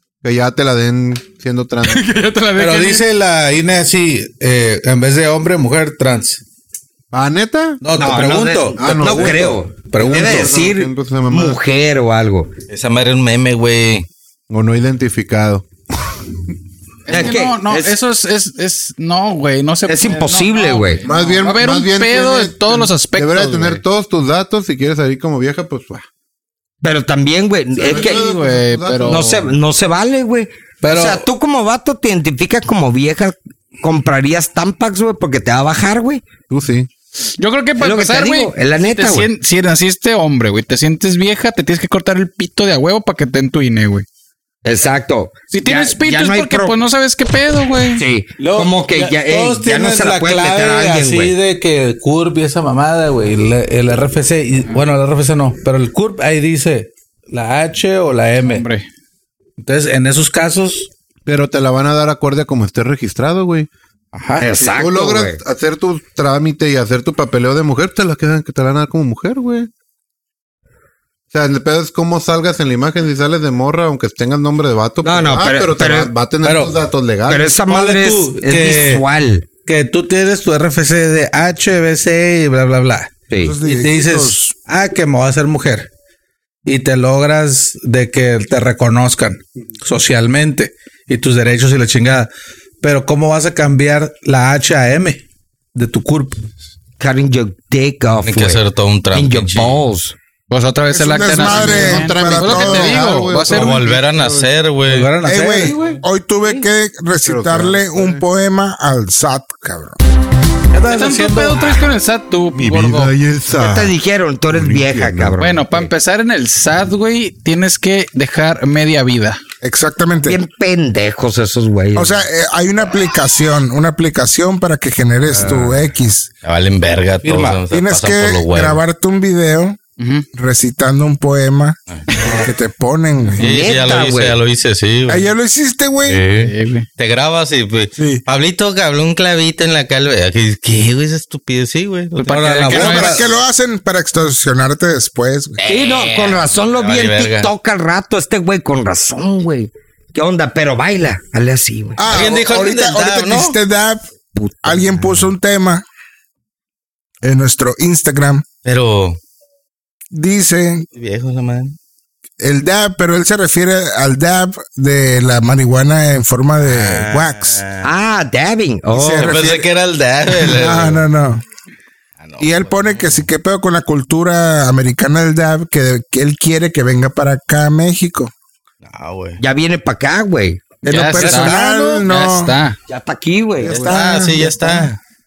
Que ya te la den siendo trans. Yo te la Pero dije. dice la INE así, eh, en vez de hombre, mujer, trans. ¿Ah, neta? No, te No, pregunto. no, de- Ah, no, no güey. creo. Pregunto. Debe decir No, no, no, no, no, no. mujer o algo. Esa madre es un meme, güey. O no identificado. Es que ¿Qué? no, no, Es- eso es, es, es, no, güey, no se Es puede, imposible, no, no, güey. Más bien, Va a haber más un bien pedo tiene- en todos los aspectos. Debería de tener güey. todos tus datos. Si quieres salir como vieja, pues. bah. Pero también, güey, es que Sí, güey, pero- no se, no se vale, güey. Pero- o sea, tú como vato te identificas como vieja, comprarías Tampax, güey, porque te va a bajar, güey. Tú sí. Yo creo que para lo que te empezar, güey, digo, es la si neta, te güey. sien- Si naciste hombre, güey, te sientes vieja, te tienes que cortar el pito de a huevo para que te den tu INE, güey. Exacto. Si Ya- tienes pito ya no es hay porque pro- pues no sabes qué pedo, güey. Sí, Luego, como que ya, ey, todos ya no tienen se la, puedes meter a clave alguien, así güey. de que el CURP y esa mamada, güey. El, el RFC, y- bueno, el RFC no, pero el CURP ahí dice la H o la M. Hombre. Entonces, en esos casos, Pero te la van a dar acorde a como esté registrado, güey. ajá. Tú Exacto, logras güey. hacer tu trámite y hacer tu papeleo de mujer, te la, quedan, te la van a dar como mujer, güey. O sea, el pedo es cómo salgas en la imagen si sales de morra, aunque tengas nombre de vato. No, pues, no, ah, pero- te pero- va, va a tener pero- tus datos Pero legales. esa ponle madre es, tú es que- visual. Que tú tienes tu RFC de H, B, C y bla, bla, bla. Sí. Esos Y te dices, directitos. ah, que me voy a hacer mujer. Y te logras de que te reconozcan socialmente y tus derechos y la chingada. Pero ¿cómo vas a cambiar la H a M de tu CURP? Cutting your dick off. Tienen que güey. hacer todo un In trámite. your balls. Pues otra vez Es el un acta de desmadre nacimiento. Es para lo que todo. te Ah, digo. güey, Va a ser Como un- volver a nacer, güey. Volvieron Eh, a hacer, güey, hoy tuve que recitarle un poema al SAT, cabrón. ¿Qué estás ¿Qué tanto haciendo? pedo traes con el SAT tú, Mi gordo? vida y el ¿Qué SAT. te dijeron? Tú eres Un vieja, infierno. cabrón. Bueno, para empezar en el SAT, güey, tienes que dejar media vida. Exactamente. Bien pendejos esos güeyes. O sea, eh, hay una aplicación, una aplicación para que generes tu Ah. X. Me valen verga todos. Firma. o sea, Tienes pasan por los que huevos. grabarte un video recitando un poema que te ponen, güey. Sí, sí, ya Neta, lo hice, güey. ya lo hice, sí. güey. Ah, ya lo hiciste, güey. Sí. Eh, güey. Te grabas y pues, Sí. Pablito que habló un clavito en la calva. Aquí, ¿Qué, güey? Esa estupidez, sí, güey. Para la Que no, boda. Ah, ¿Para qué lo hacen? Para extorsionarte después, güey. Sí, no, con razón lo me vi Eh, vale en verga. TikTok al rato, este güey, con razón, güey. ¿Qué onda? Pero baila, hazle así, güey. Ah, Alguien dijo ahorita, algo del ahorita dab, que ¿no? hiciste dab, alguien puso un tema en nuestro Instagram. Pero, Dice viejo, la madre. el dab, pero él se refiere al dab de la marihuana en forma de wax. Ah, dabbing. Oh, Dice, Yo pensé que era el de No, no, no. no, Y él pone que sí, que pedo con la cultura americana del DAB, que, que él quiere que venga para acá a México. No, güey. ya viene para acá, güey. En Ya lo está, personal, no. Ya está. Ya está aquí, güey. Este Ya está, Ah, sí, ya ya está.